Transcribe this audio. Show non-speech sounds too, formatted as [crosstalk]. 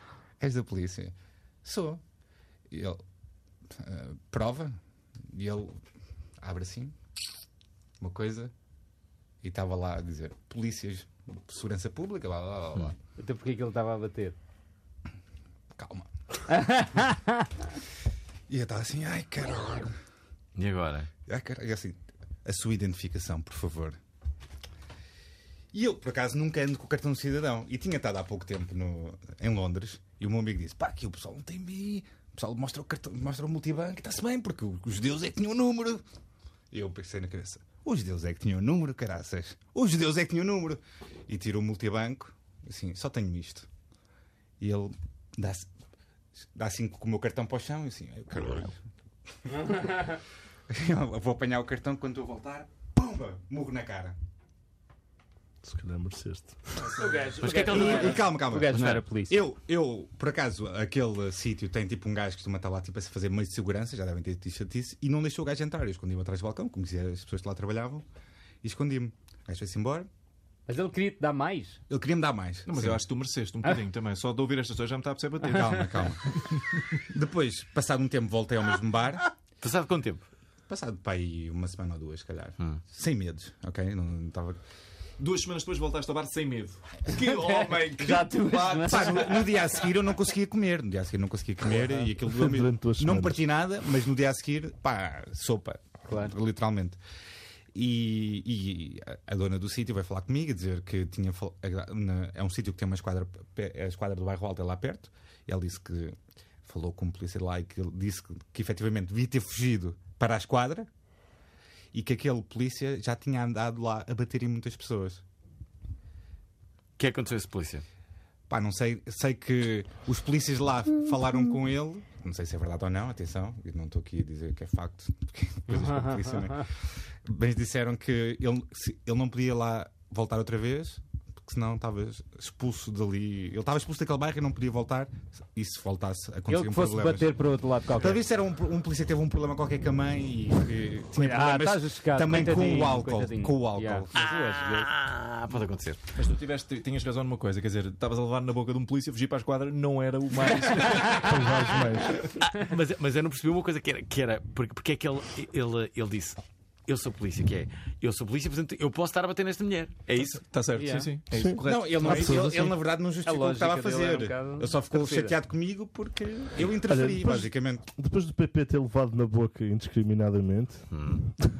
És da polícia? Sou. E ele, "Ah, prova? E ele abre assim, uma coisa, e estava lá a dizer: Polícias, segurança pública, lá, lá, lá, lá. Até porque é que ele estava a bater. Calma. [laughs] e eu estava assim: Ai, caralho. E agora? Ah, caralho, assim, a sua identificação, por favor. E eu, por acaso, nunca ando com o cartão de cidadão. E tinha estado há pouco tempo no, em Londres. E o meu amigo disse: pá, aqui o pessoal não tem bi. O pessoal mostra o, cartão, mostra o multibanco e está-se bem, porque os judeus é que tinham o número. E eu pensei na cabeça: os judeus é que tinham o número, caraças. Os judeus é que tinham o número. E tiro o multibanco, assim, só tenho isto. E ele dá, dá assim com o meu cartão para o chão e assim: "Ai, caralho. Eu [laughs] vou apanhar o cartão quando eu voltar. Pumba! Murro na cara. Se calhar mereceste. Mas o que é que ele E, e calma, calma. O gajo não era polícia. Eu, eu, por acaso, aquele sítio tem tipo um gajo que costuma estar lá tipo, a fazer meio de segurança, já devem ter tido chatice, e não deixou o gajo entrar. Eu escondi-me atrás do balcão, conhecia as pessoas que lá trabalhavam, e escondi-me. O gajo foi-se embora, Mas ele queria te dar mais. Ele queria me dar mais. Não, mas Sim. eu acho que tu mereceste um bocadinho também. Só de ouvir esta história já me está a perceber bater. Calma, calma. [laughs] Depois, passado um tempo, voltei ao mesmo bar. Passado quanto tempo? Passado para aí uma semana ou duas, se calhar. Hum. Sem medos, ok? Não, não estava. Duas semanas depois voltaste ao bar sem medo. Que homem, que Já [laughs] tu- bate. Pá, no, no dia a seguir eu não conseguia comer. No dia a seguir não conseguia comer e aquilo doeu-me. Durante duas Não semanas. parti nada, mas no dia a seguir, pá, sopa. Claro. Literalmente. E, e a- a dona do sítio vai falar comigo e dizer que tinha. fal- a- na- É um sítio que tem uma esquadra. pe- A esquadra do bairro Alto é lá perto. E ela disse que. Falou com o polícia lá e que ele disse que, que efetivamente devia ter fugido para a esquadra e que aquele polícia já tinha andado lá a bater em muitas pessoas. O que é que aconteceu a esse polícia? Pá, não sei, sei que os polícias lá falaram com ele. Não sei se é verdade ou não, atenção, eu não estou aqui a dizer que é facto, [laughs] porque coisas com a polícia, [laughs] né? Mas disseram que ele, se- ele não podia lá voltar outra vez, porque senão estava expulso dali. Ele estava expulso daquele bairro e não podia voltar. E se voltasse, acontecia ele um que fosse problema. bater para o outro lado qualquer. Talvez era um, um polícia que teve um problema qualquer com a mãe e que tinha Ah, estás a problemas chegar. também com coitadinho, o álcool. coitadinho. Com o álcool. Yeah. Mas eu acho que- Ah, pode acontecer. Mas tu tiveste, tinhas razão numa coisa, quer dizer, estavas a levar na boca de um polícia, fugir para a esquadra, não era o [laughs] mais. Mas, mas eu não percebi uma coisa que era, que era porque, porque é que ele, ele, ele disse: Eu sou polícia, que é eu sou polícia, portanto eu posso estar a bater nesta mulher. É isso? Está certo, Yeah. sim, sim. É isso, correto. Não, ele, não, Há pessoas ele, assim. ele, na verdade não A justificou o que lógica estava a dele era fazer. um bocado ele só ficou torcida. chateado comigo porque eu interferi, Olha, depois- basicamente. Depois do PP ter levado na boca indiscriminadamente,